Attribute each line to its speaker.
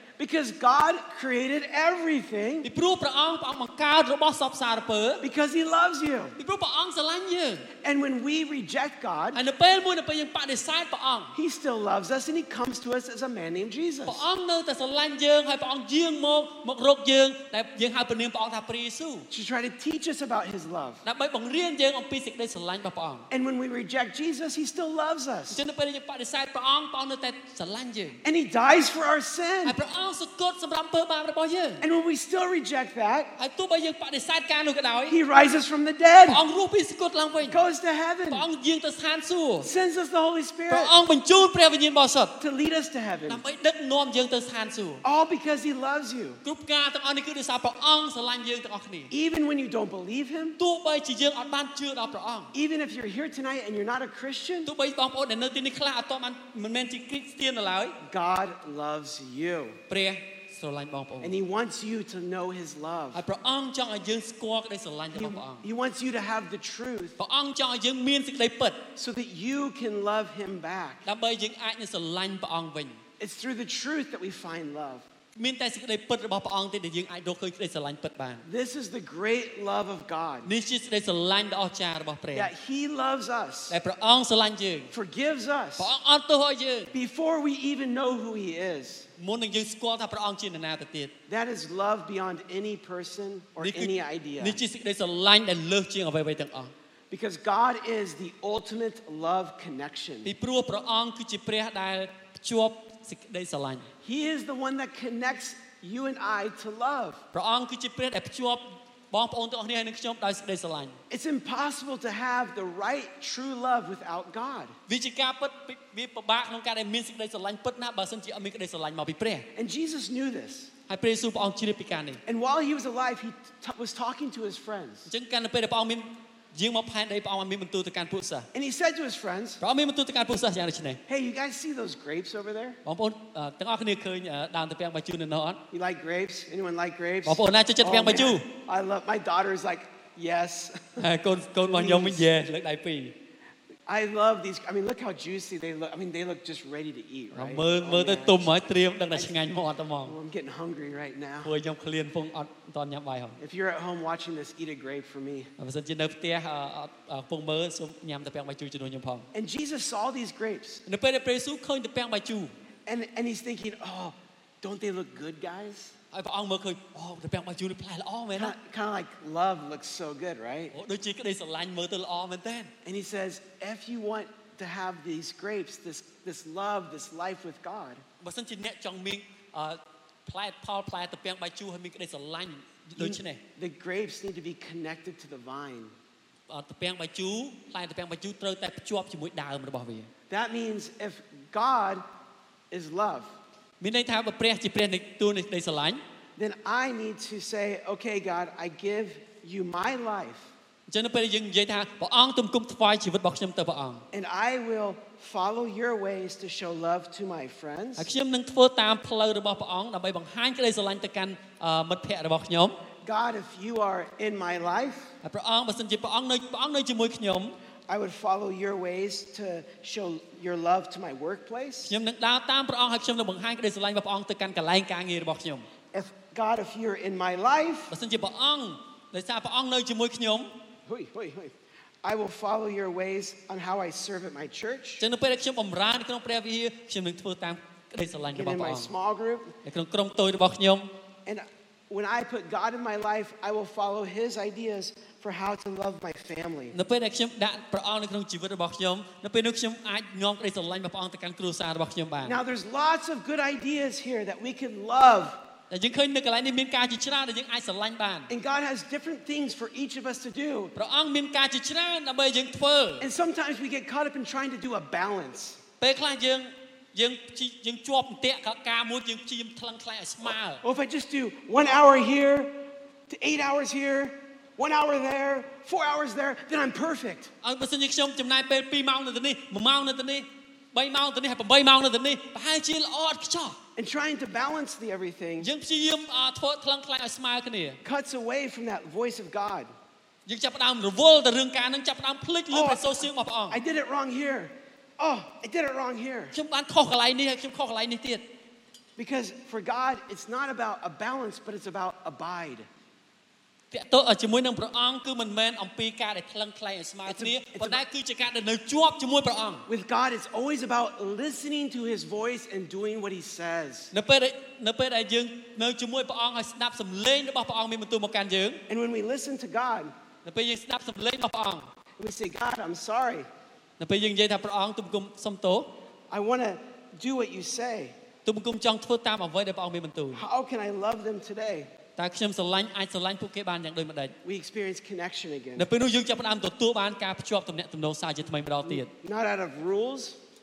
Speaker 1: Because God created
Speaker 2: ពី
Speaker 1: everything
Speaker 2: ព្រោះព្រះអង្គព្រះអង្គបង្កើតរបស់សពវសារពើ
Speaker 1: because he loves you.
Speaker 2: ពីព្រោះព្រះអង្គស្រឡាញ់យើង
Speaker 1: And when we reject God,
Speaker 2: ហើយនៅពេលមួយនៅពេលយើងបដិសេធព្រះអង្គ
Speaker 1: he still loves us and he comes to us as a man named Jesus.
Speaker 2: ព្រះអង្គនៅតែស្រឡាញ់យើងហើយព្រះអង្គយាងមកមករកយើងដែលយើងហៅព្រះនាមព្រះអង្គថាព្រះយេស៊ូវ
Speaker 1: To try to teach us about his love.
Speaker 2: ដើម្បីបង្រៀនយើងអំពីសេចក្តីស្រឡាញ់របស់ព្រះអង្គ
Speaker 1: And when we reject Jesus, he still loves
Speaker 2: អ
Speaker 1: us.
Speaker 2: ញ្ចឹងនៅពេលដែលយើងបដិសេធព្រះអង្គព្រះអង្គនៅតែស្រឡាញ់យើង
Speaker 1: And he dies for our
Speaker 2: ហើ
Speaker 1: sin.
Speaker 2: យព្រះអង្គសុគតសម្រាប់អំពើបាបរបស់យើង
Speaker 1: And when we still reject that,
Speaker 2: ហើយទោះបីយើងបដិសេធការនោះក៏ដោយ
Speaker 1: he rises from the dead,
Speaker 2: ព្រះអង្គរស់ពីសគត់ឡើងវិញព្រះ
Speaker 1: goes to heaven,
Speaker 2: អង្គយាងទៅស្ថានសួគ៌
Speaker 1: sends us the Holy
Speaker 2: ព្រះ
Speaker 1: Spirit
Speaker 2: អង្គបញ្ជូនព្រះវិញ្ញាណបរិសុទ្ធ
Speaker 1: to lead us to heaven.
Speaker 2: ដើម្បីដឹកនាំយើងទៅស្ថានសួគ៌
Speaker 1: All because he loves you.
Speaker 2: គ្រប់ការទាំងអស់នេះគឺដោយសារព្រះអង្គស្រឡាញ់យើងទាំងអស់គ្នា
Speaker 1: Even when you don't believe him,
Speaker 2: ទោះបីជាយើងអត់បានជឿដល់ព្រះអង្គ
Speaker 1: even if you're here tonight and you're not a Christian,
Speaker 2: ទោះបីបងប្អូនដែលនៅទីនេះខ្លះអត់ទាន់បានមិនមែនជាគ្រីស្ទាននៅឡើយ
Speaker 1: God loves you.
Speaker 2: ព្រះស្រឡាញ់បងប្អូន
Speaker 1: And he wants you to know his love.
Speaker 2: ហើយព្រះអង្គចង់ឲ្យយើងស្គាល់ក្តីស្រឡាញ់
Speaker 1: He,
Speaker 2: របស់ព្រះអង្គ
Speaker 1: he wants you to have the truth
Speaker 2: ព្រះអង្គចង់ឲ្យយើងមានសេចក្តីពិត
Speaker 1: so that you can love him back.
Speaker 2: ដើម្បីយើងអាចនឹងស្រឡាញ់ព្រះអង្គវិញ
Speaker 1: It's through the truth that we find love.
Speaker 2: មានតែសេចក្តីពិតរបស់ព្រះអង្គទេដែលយើងអាចរកឃើញក្តីស្រឡាញ់ពិតបាន
Speaker 1: This is the great love of God
Speaker 2: នេះជាសេចក្តីស្រឡាញ់ដ៏អស្ចារ្យរបស់ព្រះ
Speaker 1: that he loves us,
Speaker 2: ដែលព្រះអង្គស្រឡាញ់យើង
Speaker 1: forgives us
Speaker 2: ព្រះអង្គអត់ទោសឲ្យយើង
Speaker 1: before we even know who he is.
Speaker 2: មុននឹងយើងស្គាល់ថាព្រះអង្គជានរណាទៅទៀត
Speaker 1: That is love beyond any person or
Speaker 2: នេះគឺ
Speaker 1: any idea.
Speaker 2: នេះជាសេចក្តីស្រឡាញ់ដែលលើសជាងអ្វីៗទាំងអស់
Speaker 1: Because God is the ultimate love connection.
Speaker 2: ពីព្រោះព្រះអង្គគឺជាព្រះដែលភ្ជាប់សេចក្តីស្រឡាញ់
Speaker 1: He is the one that connects you and I to love.
Speaker 2: ព្រះអង្គគឺជាព្រះដែលភ្ជាប់បងប្អូនទាំងអស់គ្នាហើយនឹងខ្ញុំដោយសេចក្តីស្រឡាញ់
Speaker 1: It's impossible to have the right true love without God.
Speaker 2: វាជាការពិតពិតវាពិបាកក្នុងការដែលមានសេចក្តីស្រឡាញ់ពិតណាស់បើមិនជាអត់មានក្តីស្រឡាញ់មកពីព្រះ
Speaker 1: And Jesus knew this.
Speaker 2: ហើយព្រះយេស៊ូវព្រះអង្គជ្រាបពីការនេះ
Speaker 1: And while he was alive, he t- was talking to his
Speaker 2: អ
Speaker 1: friends.
Speaker 2: ញ្ចឹងកាលនៅពេលដែលព្រះអង្គមានយាងមកផែនដីព្រះអង្គមានបន្ទូលទៅកាន់ពួកសិស្ស
Speaker 1: And he said to his friends,
Speaker 2: ព្រះអង្គមានបន្ទូលទៅកាន់ពួកសិស្សយ៉ាងដូចនេះ
Speaker 1: Hey, you guys see those grapes over there?
Speaker 2: បងប្អូនអឺទាំងអស់គ្នាឃើញអឺដើមត្រពាំងបាយជូរនៅនោះអត់
Speaker 1: You like grapes? Anyone like grapes? Oh,
Speaker 2: បងប្អូនណាចូលចិត្តត្រពាំងបាយជូរ
Speaker 1: man. I love my daughter's like, yes.
Speaker 2: ហើយកូនកូនរបស់ខ្ញុំវិញយេលើកដៃពីរ
Speaker 1: I love these. I mean, look how juicy they look. I mean, they look just ready to eat,
Speaker 2: ដល់
Speaker 1: right?
Speaker 2: មើល
Speaker 1: Oh,
Speaker 2: មើលទៅ
Speaker 1: man.
Speaker 2: ទុំហើយត្រៀមដឹងតែឆ្ងាញ់មកអត់ហ្មង
Speaker 1: Well, I'm getting hungry right now.
Speaker 2: ព្រោះខ្ញុំឃ្លានពងអត់មិនតាន់ញ៉ាំបាយហោះ
Speaker 1: If you're at home watching this, eat a grape for me.
Speaker 2: បើសិនជានៅផ្ទះអឺអត់អឺពងមើលសូមញ៉ាំត្រពាំងបាយជូរជំនួសខ្ញុំផង
Speaker 1: And Jesus saw these grapes
Speaker 2: នៅពេលដែលព្រះយេស៊ូវឃើញត្រពាំងបាយជូរ
Speaker 1: and, and he's thinking, oh, don't they look good, guys?
Speaker 2: ហើយព្រះអង្គមើលឃើញអូត្រពាំងបាយជូរនេះផ្លែល្អមែនណា
Speaker 1: Kind of like love looks so good, right?
Speaker 2: អូដូចជាក្តីស្រឡាញ់មើលទៅល្អមែនតើ
Speaker 1: And he says, if you want to have these grapes, this, this love, this life with God,
Speaker 2: បើសិនជាអ្នកចង់មានអឺផ្លែផលផ្លែត្រពាំងបាយជូរហើយមានក្តីស្រឡាញ់ដូ
Speaker 1: you-
Speaker 2: ច្នេះ
Speaker 1: the grapes need to be connected to the vine.
Speaker 2: អឺត្រពាំងបាយជូរផ្លែត្រពាំងបាយជូរត្រូវតែភ្ជាប់ជាមួយដើមរបស់វា
Speaker 1: That means if God is love,
Speaker 2: មានន័យថាបើព្រះជាព្រះនៃទូលនៃក្តីស្រឡាញ់
Speaker 1: then I need to say, okay, God, I give you my life
Speaker 2: អញ្ចឹងនៅពេលដែលយើងនិយាយថាព្រះអង្គទំគុំថ្វាយជីវិតរបស់ខ្ញុំទៅព្រះអង្គ
Speaker 1: and I will follow your ways to show love to my
Speaker 2: ហើយ
Speaker 1: friends.
Speaker 2: ខ្ញុំនឹងធ្វើតាមផ្លូវរបស់ព្រះអង្គដើម្បីបង្ហាញក្តីស្រឡាញ់ទៅកាន់អឺមិត្តភ័ក្តិរបស់ខ្ញុំ
Speaker 1: God, if you are in my life,
Speaker 2: ហើយព្រះអង្គបើសិនជាព្រះអង្គនៅព្រះអង្គនៅជាមួយខ្ញុំ
Speaker 1: I would follow your ways to show your love to my workplace.
Speaker 2: ខ្ញុំនឹងដើរតាមព្រះអង្គហើយខ្ញុំនឹងបង្ហាញក្តីស្រឡាញ់របស់ព្រះអង្គទៅកាន់កន្លែងការងាររបស់ខ្ញុំ
Speaker 1: If God, if you're in my life,
Speaker 2: បើសិនជាព្រះអង្គដោយសារព្រះអង្គនៅជាមួយខ្ញុំ
Speaker 1: Hoi, hoi, hoi. I will follow your ways on how I serve at my church,
Speaker 2: ចឹងនៅពេលដែលខ្ញុំបម្រើនៅក្នុងព្រះវិហារខ្ញុំនឹងធ្វើតាមក្តីស្រឡាញ់រ
Speaker 1: and
Speaker 2: បស់
Speaker 1: in
Speaker 2: ព្រះ
Speaker 1: my
Speaker 2: អង្គ
Speaker 1: small group.
Speaker 2: នៅក្នុងក្រុមតូចរបស់ខ្ញុំ
Speaker 1: And when I put God in my life, I will follow his ideas for how to love my family.
Speaker 2: នៅពេលដែលខ្ញុំដាក់ព្រះអង្គនៅក្នុងជីវិតរបស់ខ្ញុំនៅពេលនោះខ្ញុំអាចនាំក្តីស្រឡាញ់របស់ព្រះអង្គទៅកាន់គ្រួសាររបស់ខ្ញុំបាន
Speaker 1: Now, there's lots of good ideas here that we can love.
Speaker 2: តែយើងឃើញនៅកន្លែងនេះមានការជាច្រើនដែលយើងអាចស្រឡាញ់បាន
Speaker 1: And God has different things for each of us to do.
Speaker 2: ព្រះអង្គមានការជាច្រើនដើម្បីយើងធ្វើ
Speaker 1: And sometimes we get caught up in trying to do a balance.
Speaker 2: ពេលខ្លះយើងយើងព្យាយើងជាប់អន្ទាក់ការមួយយើងព្យាយាមថ្លឹងថ្លែងឲ្យស្មើ
Speaker 1: Well, if I just do one hour here to eight hours here, one hour there, four hours there, then I'm perfect.
Speaker 2: ឲ្យបើសិនជាខ្ញុំចំណាយពេល2ម៉ោងនៅទីនេះ1ម៉ោងនៅទីនេះ3ម៉ោងទៅនេះ8ម៉ោងនៅទីនេះប្រហែលជាល្អឥតខ្ចោះ
Speaker 1: And trying to balance the everything
Speaker 2: យើងព្យាយាមអ่าធ្វើថ្លឹងថ្លែងឲ្យស្មើគ្នា
Speaker 1: cuts away from that voice of God. Oh,
Speaker 2: យើងចាប់ផ្ដើមរវល់ទៅរឿងការហ្នឹងចាប់ផ្ដើមភ្លេចលឺព្រះសូរសៀងរបស់ព្រះអង្គ
Speaker 1: I did it wrong here. Oh, I did it wrong here.
Speaker 2: ខ្ញុំបានខុសកន្លែងនេះហើយខ្ញុំខុសកន្លែងនេះទៀត
Speaker 1: Because for God, it's not about a balance, but it's about abide.
Speaker 2: តកតើជាមួយនឹងព្រះអង្គគឺមិនមែនអំពីការដែលថ្លឹងថ្លែងឲ្យស្មើគ្នា
Speaker 1: It's a- it's a-
Speaker 2: ប៉ុន្តែគឺជាការដែលនៅជាប់ជាមួយព្រះអង្គ
Speaker 1: With God, it's always about listening to his voice and doing what he says.
Speaker 2: នៅពេលដែលនៅពេលដែលយើងនៅជាមួយព្រះអង្គហើយស្ដាប់សំឡេងរបស់ព្រះអង្គមានបន្ទូលមកកាន់យើង
Speaker 1: And when we listen to God,
Speaker 2: នៅពេលយើងស្ដាប់សំឡេងរបស់ព្រះអង្គ
Speaker 1: we say, God, I'm sorry.
Speaker 2: នៅពេលយើងនិយាយថាព្រះអង្គទុំគុំសុំទោស
Speaker 1: I want to do what you say.
Speaker 2: ទុំគុំចង់ធ្វើតាមអ្វីដែលព្រះអង្គមានបន្ទូល
Speaker 1: How can I love them today?
Speaker 2: តើខ្ញុំស្រឡាញ់អាចស្រឡាញ់ពួកគេបានយ៉ាងដូចម្ដេច
Speaker 1: We experience connection again.
Speaker 2: នៅពេលនោះយើងចាប់ផ្ដើមទទួលបានការភ្ជាប់ទំនាក់ទំនងសារជាថ្មីម្ដងទៀត
Speaker 1: Not out of rules,